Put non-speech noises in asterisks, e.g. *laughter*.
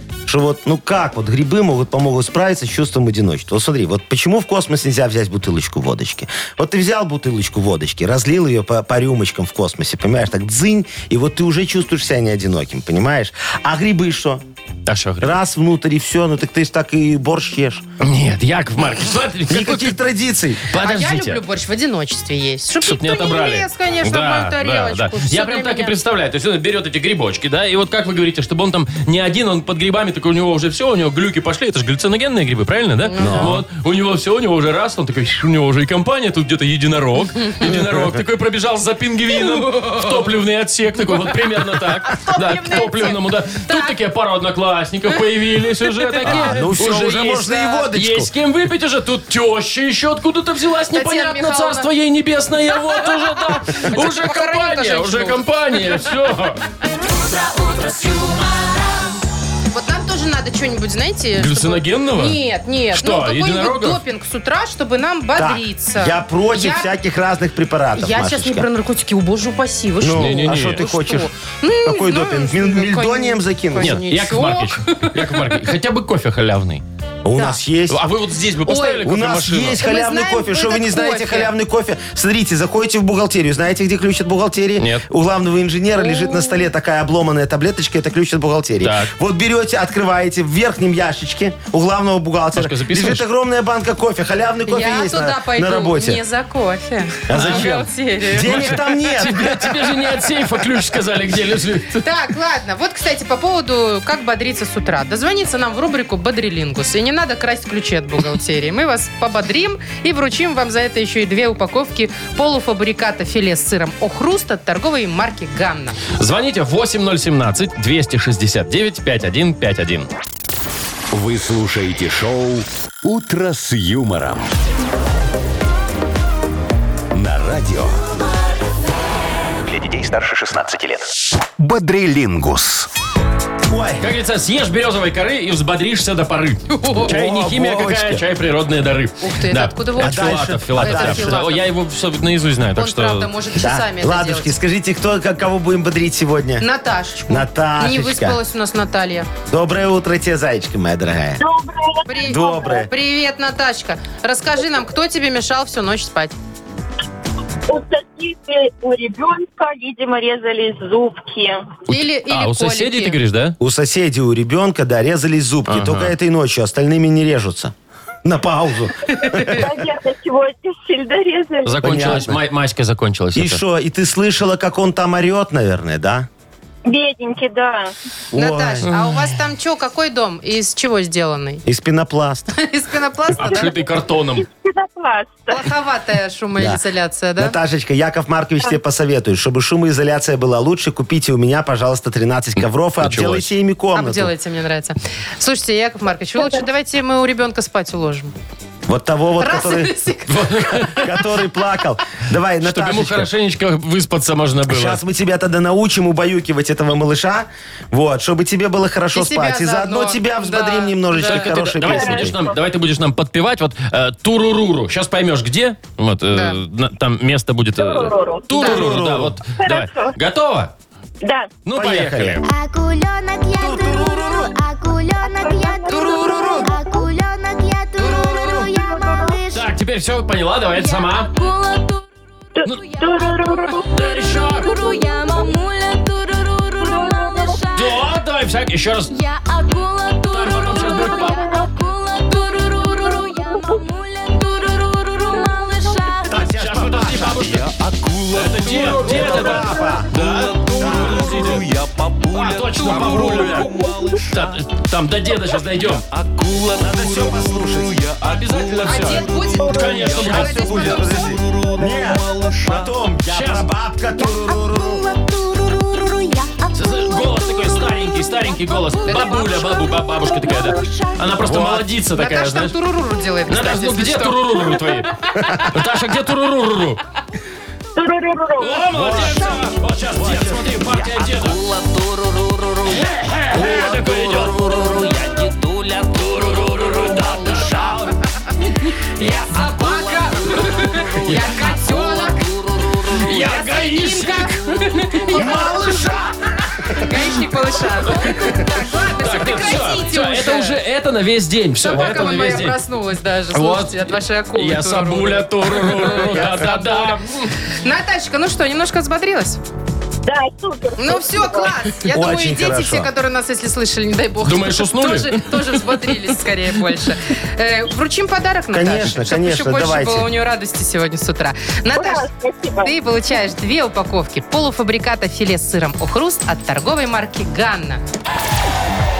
Что вот, ну как вот грибы могут помогут справиться с чувством одиночества? Вот смотри, вот почему в космос нельзя взять бутылочку водочки? Вот ты взял бутылочку водочки, разлил ее по, по рюмочкам в космосе, понимаешь, так дзынь, и вот ты уже чувствуешь себя не одиноким, понимаешь? А грибы что? А Да что, гриб? Раз внутрь и все, ну так ты ж так и борщ ешь. Нет, Яков Маркич, смотри, какой *laughs* Никаких традиций. А я люблю Подождите. борщ в одиночестве есть. Чтоб, Чтоб не никто отобрали. лез, конечно, Да, в мою да, тарелочку. да. Всё Я для прям так и меня. представляю. То есть он берет эти грибочки, да, и вот как вы говорите, чтобы он там не один, он под грибами, так у него уже все, у него глюки пошли, это же галлюциногенные грибы, правильно, Ну да? Вот, у него все, у него уже раз, он такой, у него уже и компания, тут где-то единорог, *laughs* единорог такой пробежал за пингвином в топливный отсек, такой вот *laughs* примерно так. Да, к А Топливный топливному, да. Тут Так. такие пару одноклассников появились *laughs* уже А, такие. ну всё, уже есть- можно и водочку. Есть с кем выпить уже. Тут теща еще откуда-то взялась, Татьяна непонятно, Михайловна. царство ей небесное. Вот уже, да, уже похоронила компания, женщину. уже компания, все. Вот нам тоже надо что-нибудь, знаете... чтобы- Глюциногенного? Нет, нет. Что, ну, какой-нибудь единорогов? допинг с утра, чтобы нам Да. бодриться. Я против Я- всяких разных препаратов, Я сейчас не Машечка. про наркотики, о боже упаси, вы Ну, что? Не-не-не. а что ты Вы хочешь? что? Ну, Какой не знаю, допинг? ну, Мил- конечно. Мильдонием закинуть? Нет, Коньячок. Яков Маркович, Яков Маркович, хотя бы кофе халявный. А У нас есть. А вы вот здесь бы поставили У нас кофемашину? есть Мы халявный знаем, кофе. кто Что вы этот не знаете кофе. халявный кофе? Смотрите, заходите в бухгалтерию. Знаете, где ключ от бухгалтерии? Нет. У главного инженера лежит на столе такая обломанная таблеточка. Это ключ от бухгалтерии. Так. Вот берете, открываете в верхнем ящичке у главного бухгалтера. Машка, записываешь? лежит огромная банка кофе. Халявный кофе Я есть туда на, пойду на работе. не за кофе. А зачем? Бухгалтерию. Денег там нет. Тебе, тебе же не от сейфа ключ сказали, где лежит. Так, ладно. Вот, кстати, по поводу «Как бодриться с утра». Дозвониться нам в рубрику «Бодрилингус». И не надо красть ключи от бухгалтерии. Мы вас пободрим и вручим вам за это еще и две упаковки полуфабриката филе с сыром «Охруст» от торговой марки «Ганна». Звоните 8017-269-5151. Вы слушаете шоу «Утро с юмором». На радио. Для детей старше 16 лет. Бодрилингус. Ой. Как говорится, съешь березовой коры и взбодришься до поры. Чай не О, химия какая, Вовочка. чай чай природные дары. Ух ты, это откуда вы? От А дальше? Филатов, Филатов. Это да, Филатов. Филатов. О, Я его все наизусть знаю, так Он, что... правда, может Да. часами это Ладушки, делать. Ну. скажите, кто, как- кого будем бодрить сегодня? Наташечку. Наташечка. Не выспалась у нас Наталья. Доброе утро тебе, зайчка моя дорогая. Привет. Доброе. Привет, Наташка. Расскажи нам, кто тебе мешал всю ночь спать? У соседей у ребенка, видимо, резались зубки. Или, или А, у соседей, ты говоришь, да? У соседей, у ребенка, да, резались зубки. Ага. Только этой ночью, остальными не режутся. *laughs* на паузу. Наверное, сегодня сельдорезы. Закончилась, Понятно. май- майская закончилась. И это. что, и ты слышала, как он там орет, наверное, да? Бедненький, да. Наташа, Ой, а у вас там что, какой дом? и Из чего сделанный? Из пенопласта. *laughs* Из пенопласта, да? Обшитый А картоном. Из пенопласта. Плоховатая шумоизоляция, да? Наташечка, Яков Маркович *laughs* тебе посоветует, чтобы шумоизоляция была лучше, купите у меня, пожалуйста, 13 ковров и Началось. обделайте ими комнату. Обделайте, мне нравится. Слушайте, Яков Маркович, вы лучше давайте мы у ребенка спать уложим. Вот того вот, Раз и *laughs* который, навсегда. который плакал. Давай, Чтобы ему Наташечка. хорошенечко выспаться можно было. Сейчас мы тебя тогда научим убаюкивать этого малыша, вот, чтобы тебе было хорошо И себя спать. И заодно, заодно. тебя взбодрим Да. немножечко Только ты хорошей давай, ты будешь песней. нам, давай ты будешь нам подпевать вот э, Туруруру. Сейчас поймешь, где. Вот, э, Да. на- там место будет... э, Туруруру. Туруруру, да, вот. Хорошо. давай. Готово? Да. Ну, Поехали. поехали. Акуленок я туруру, акуленок я туруру, акуленок я туруру, я малыш. Так, теперь все поняла, давай это сама. Ту- Ну, туруруру. Да, еще. Туру, я мамуля, туруру, малыша. Да, давай всяк, еще раз. Я акула, туруру, Сейчас будет пап. я акула, туруру, я мамуля, туруру, малыша. Сейчас, подожди, бабушка. Я акула. Это где? Где это? Да? Да? Подождите. Я бабуля, А, точно, бабуля. Да, Там до деда сейчас дойдем. акула, надо все послушать. Я Обязательно А все. дед будет? Конечно, Давайте будет. потом Будет, подожди. Нет, потом я Щас. прабабка. туруруру. Туруру, я Голос такой старенький, старенький голос. Бабуля, бабу, ба- бабушка такая, да. Она просто молодица такая, Наташа там знаешь. туруруру делает, Наташа, кстати, ну если где что. туруруру твои? Наташа, где туруруру? Туруруру. О, молодец! Вот сейчас дед, смотри, партия деда. туруруру, Э, такой идет. туруру, я дедуля, туруруру, да душа. Я собака, Я котенок, Я гаишник. гаишник малыша. Так, ладно, всё, Так, ну, всё, прекратите всё, уже. это уже, это на весь день. Все, Собака это на вон весь моя день. проснулась даже, Вот. слушайте, от вашей акулы. Я туруруру. сабуля, туруруру, да-да-да. Наташечка, ну что, немножко взбодрилась? Да, супер. Ну все, класс. Я Очень думаю, и дети хорошо. все, которые нас, если слышали, не дай бог. Думаешь, уснули? Тоже, тоже взбодрились скорее больше. Э, вручим подарок, Наташе. Конечно, чтобы конечно, еще больше давайте. было у нее радости сегодня с утра. Наташа, Ура, спасибо. ты получаешь две упаковки полуфабриката филе с сыром «Охруст» от торговой марки «Ганна».